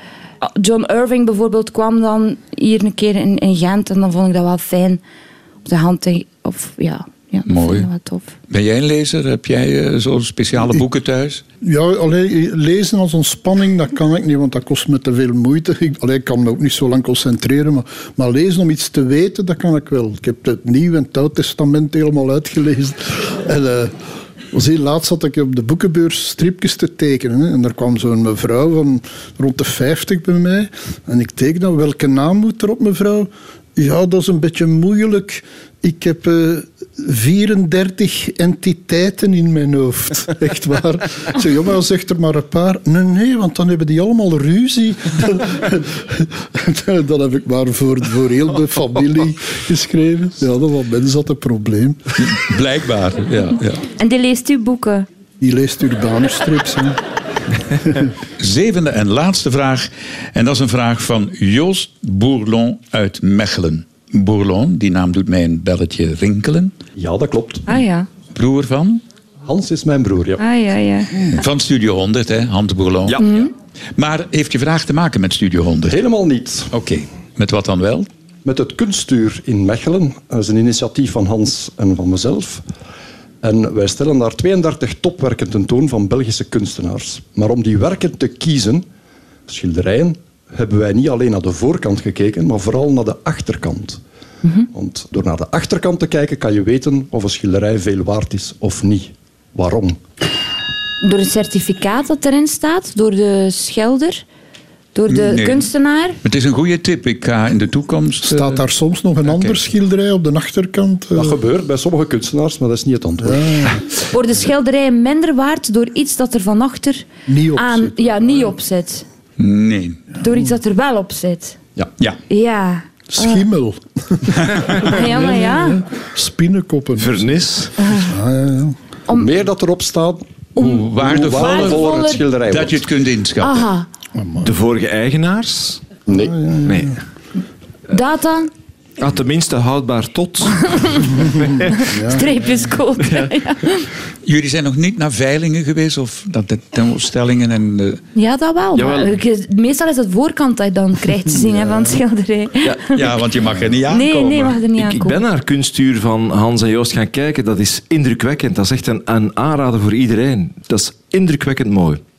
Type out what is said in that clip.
John Irving bijvoorbeeld kwam dan hier een keer in, in Gent en dan vond ik dat wel fijn. Op de handtekening. Of ja, ja dat Mooi. vind ik wel tof. Ben jij een lezer? Heb jij eh zo'n speciale boeken thuis? Ja, allee, lezen als ontspanning, dat kan ik niet, want dat kost me te veel moeite. Ik, allee, ik kan me ook niet zo lang concentreren, maar, maar lezen om iets te weten, dat kan ik wel. Ik heb het Nieuw en het Oud Testament helemaal uitgelezen. En, eh, was heel laat zat ik op de boekenbeurs stripjes te tekenen. Hè. En daar kwam zo'n mevrouw van rond de 50 bij mij. En ik teken dan, welke naam moet erop, mevrouw? Ja, dat is een beetje moeilijk. Ik heb eh, 34 entiteiten in mijn hoofd. Echt waar. Ik zeg, jongen, zegt er maar een paar. Nee, nee, want dan hebben die allemaal ruzie. dan heb ik maar voor, voor heel de familie geschreven. Ja, dat was mensen had een probleem. Blijkbaar, ja. ja. En die leest uw boeken. Die leest urbanerstrips. Hè. Zevende en laatste vraag. En dat is een vraag van Joost Bourlon uit Mechelen. Bourlon, die naam doet mij een belletje rinkelen. Ja, dat klopt. Ah ja. Broer van? Hans is mijn broer, ja. Ah ja, ja. Van Studio 100, hè, Hans Bourlon. Ja, Maar heeft je vraag te maken met Studio 100? Oké, helemaal niet. met wat dan wel? Met het kunstuur in Mechelen. Dat is een initiatief van Hans en van mezelf. En wij stellen daar 32 topwerken tentoon van Belgische kunstenaars. Maar om die werken te kiezen, schilderijen, hebben wij niet alleen naar de voorkant gekeken, maar vooral naar de achterkant. Want door naar de achterkant te kijken kan je weten of een schilderij veel waard is of niet. Waarom? Door het certificaat dat erin staat, door de schilder, door de Nee. kunstenaar. Het is een goede tip. Ik ga in de toekomst... eh, Staat daar soms nog een ander schilderij op de achterkant? eh? Dat gebeurt bij sommige kunstenaars, maar dat is niet het antwoord. Worden schilderijen minder waard door iets dat er van achter Niet op aan, zit. ja, niet op zit? Nee. Door iets dat er wel op zit. Ja. Ja, Ja. Schimmel, Ja, maar ja. spinnenkoppen. Vernis. Ah, ja, ja. Hoe meer dat erop staat, hoe waardevoller waardevoller het schilderij dat wordt. je het kunt inschatten. Aha. De vorige eigenaars? Nee. Nee. Data, Ah, tenminste houdbaar tot. streepjes code. Ja. Jullie zijn nog niet naar veilingen geweest of dat de tentoonstellingen en... eh, dat wel. maar Jawel. ik- meestal is het voorkant dat je dan krijgt te zien hè, van het schilderij. ja, want je mag er niet aan. nee, nee, mag er niet Ik, aan ik ben naar kunstuur van Hans en Joost gaan kijken. Dat is indrukwekkend. Dat is echt een, een aanrader voor iedereen. Dat is indrukwekkend mooi.